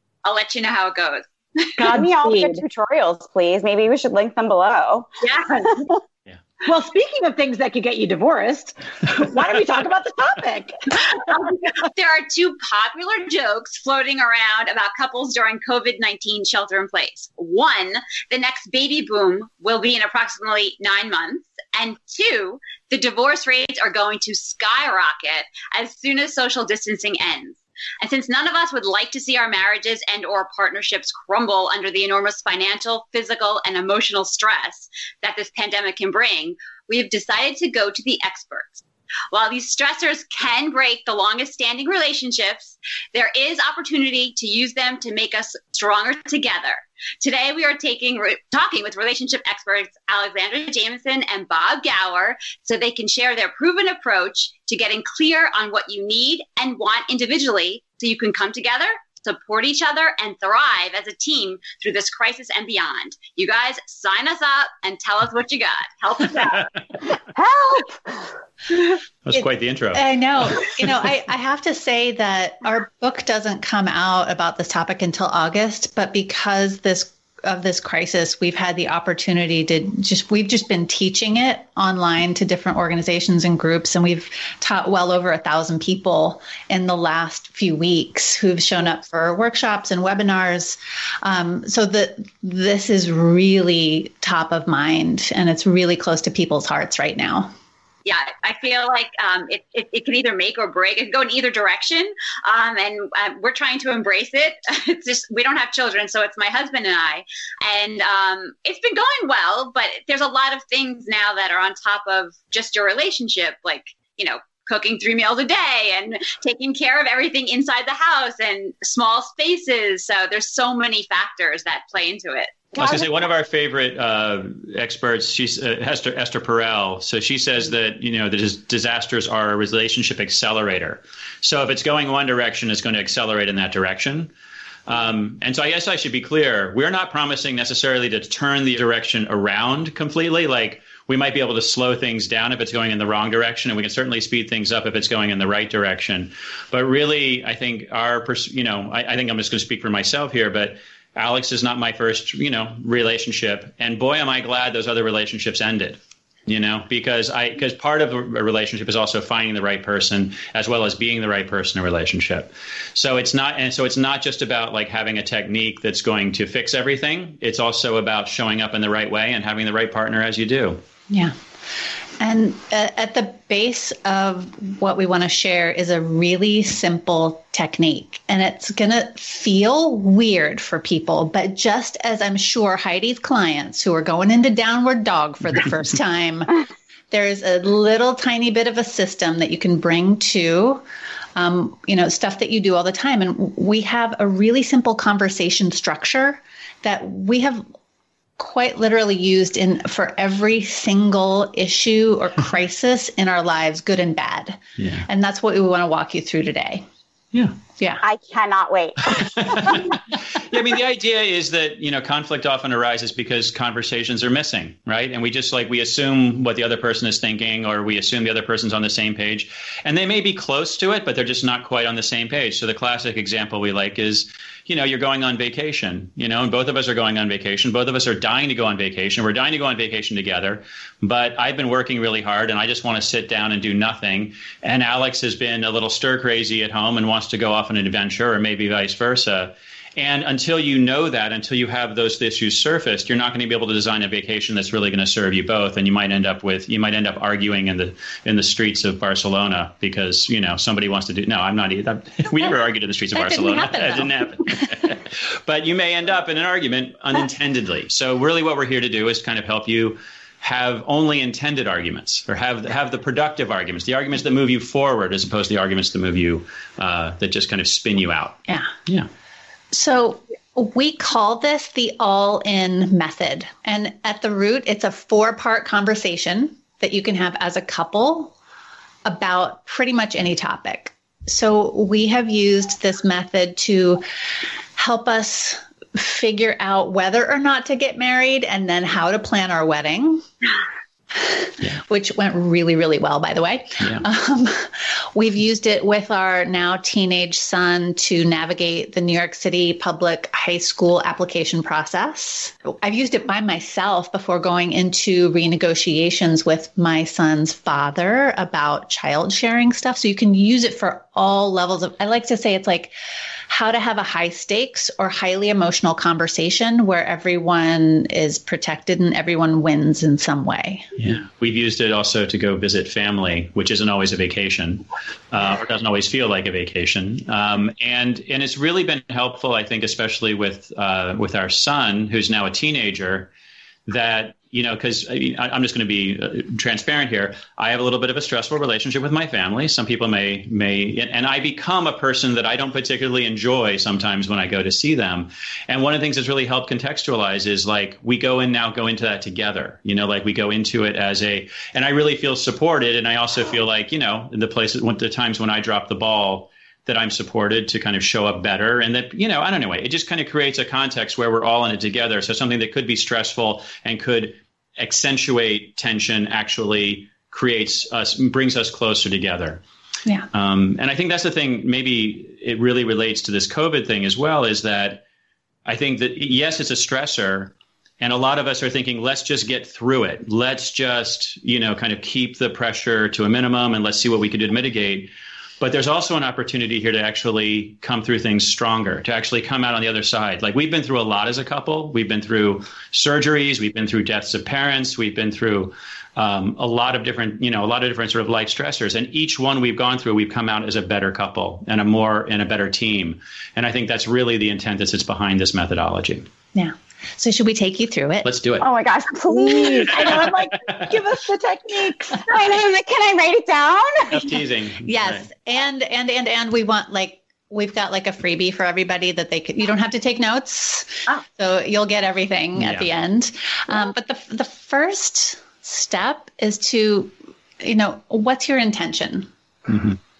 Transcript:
I'll let you know how it goes. God me all the tutorials, please. Maybe we should link them below. Yeah. Well, speaking of things that could get you divorced, why don't we talk about the topic? there are two popular jokes floating around about couples during COVID 19 shelter in place. One, the next baby boom will be in approximately nine months. And two, the divorce rates are going to skyrocket as soon as social distancing ends. And since none of us would like to see our marriages and or partnerships crumble under the enormous financial, physical, and emotional stress that this pandemic can bring, we have decided to go to the experts. While these stressors can break the longest standing relationships, there is opportunity to use them to make us stronger together. Today, we are taking talking with relationship experts Alexandra Jamieson and Bob Gower so they can share their proven approach to getting clear on what you need and want individually so you can come together support each other, and thrive as a team through this crisis and beyond. You guys sign us up and tell us what you got. Help us out. Help! That's quite the intro. I know. You know, I, I have to say that our book doesn't come out about this topic until August, but because this of this crisis, we've had the opportunity to just, we've just been teaching it online to different organizations and groups. And we've taught well over a thousand people in the last few weeks who've shown up for workshops and webinars. Um, so that this is really top of mind and it's really close to people's hearts right now yeah, I feel like um, it, it, it, can either make or break. It can go in either direction. Um, and uh, we're trying to embrace it. It's just, we don't have children, so it's my husband and I. And um, it's been going well, but there's a lot of things now that are on top of just your relationship, like, you know, cooking three meals a day and taking care of everything inside the house and small spaces. So there's so many factors that play into it. I was going to say one of our favorite uh, experts, she's uh, Esther Esther Perel. So she says that you know the dis- disasters are a relationship accelerator. So if it's going one direction, it's going to accelerate in that direction. Um, and so I guess I should be clear: we're not promising necessarily to turn the direction around completely. Like we might be able to slow things down if it's going in the wrong direction, and we can certainly speed things up if it's going in the right direction. But really, I think our, pers- you know, I, I think I'm just going to speak for myself here, but Alex is not my first, you know, relationship. And boy, am I glad those other relationships ended. you know because i because part of a relationship is also finding the right person as well as being the right person in a relationship so it's not and so it's not just about like having a technique that's going to fix everything it's also about showing up in the right way and having the right partner as you do yeah and uh, at the base of what we want to share is a really simple technique. And it's going to feel weird for people, but just as I'm sure Heidi's clients who are going into downward dog for the first time, there's a little tiny bit of a system that you can bring to. Um, you know, stuff that you do all the time. And we have a really simple conversation structure that we have quite literally used in for every single issue or crisis in our lives, good and bad. Yeah. And that's what we want to walk you through today. Yeah. Yeah. I cannot wait. yeah, I mean, the idea is that, you know, conflict often arises because conversations are missing, right? And we just like, we assume what the other person is thinking, or we assume the other person's on the same page. And they may be close to it, but they're just not quite on the same page. So the classic example we like is, you know, you're going on vacation, you know, and both of us are going on vacation. Both of us are dying to go on vacation. We're dying to go on vacation together. But I've been working really hard and I just want to sit down and do nothing. And Alex has been a little stir crazy at home and wants to go off on an adventure, or maybe vice versa. And until you know that, until you have those issues surfaced, you're not going to be able to design a vacation that's really going to serve you both. And you might end up with you might end up arguing in the in the streets of Barcelona because you know somebody wants to do. No, I'm not. Either. We never argued in the streets of that Barcelona. Didn't happen, that didn't happen. but you may end up in an argument unintendedly. So really, what we're here to do is kind of help you have only intended arguments or have have the productive arguments, the arguments that move you forward as opposed to the arguments that move you uh, that just kind of spin you out. Yeah. Yeah. So we call this the all in method. And at the root, it's a four part conversation that you can have as a couple about pretty much any topic. So we have used this method to help us figure out whether or not to get married and then how to plan our wedding yeah. which went really, really well, by the way. Yeah. Um, we've used it with our now teenage son to navigate the New York City public high school application process. I've used it by myself before going into renegotiations with my son's father about child sharing stuff. So you can use it for all levels of, I like to say it's like, how to have a high stakes or highly emotional conversation where everyone is protected and everyone wins in some way. Yeah. We've used it also to go visit family, which isn't always a vacation uh, or doesn't always feel like a vacation. Um, and, and it's really been helpful, I think, especially with, uh, with our son, who's now a teenager, that you know, because I mean, I'm just going to be uh, transparent here. I have a little bit of a stressful relationship with my family. Some people may may, and I become a person that I don't particularly enjoy sometimes when I go to see them. And one of the things that's really helped contextualize is like we go in now, go into that together. You know, like we go into it as a, and I really feel supported, and I also feel like you know, in the places, the times when I drop the ball that I'm supported to kind of show up better. And that, you know, I don't know, it just kind of creates a context where we're all in it together. So something that could be stressful and could accentuate tension actually creates us brings us closer together yeah um, and i think that's the thing maybe it really relates to this covid thing as well is that i think that yes it's a stressor and a lot of us are thinking let's just get through it let's just you know kind of keep the pressure to a minimum and let's see what we can do to mitigate but there's also an opportunity here to actually come through things stronger, to actually come out on the other side. Like we've been through a lot as a couple. We've been through surgeries, we've been through deaths of parents, we've been through um, a lot of different, you know, a lot of different sort of life stressors. And each one we've gone through, we've come out as a better couple and a more and a better team. And I think that's really the intent that sits behind this methodology. Yeah. So should we take you through it? Let's do it. Oh my gosh, please. I know. I'm like, give us the techniques. I know. like, Can I write it down? Enough teasing. yes. Right. And, and, and, and we want like, we've got like a freebie for everybody that they could, you don't have to take notes. Oh. So you'll get everything yeah. at the end. Um, but the, the first step is to, you know, what's your intention? Mm-hmm.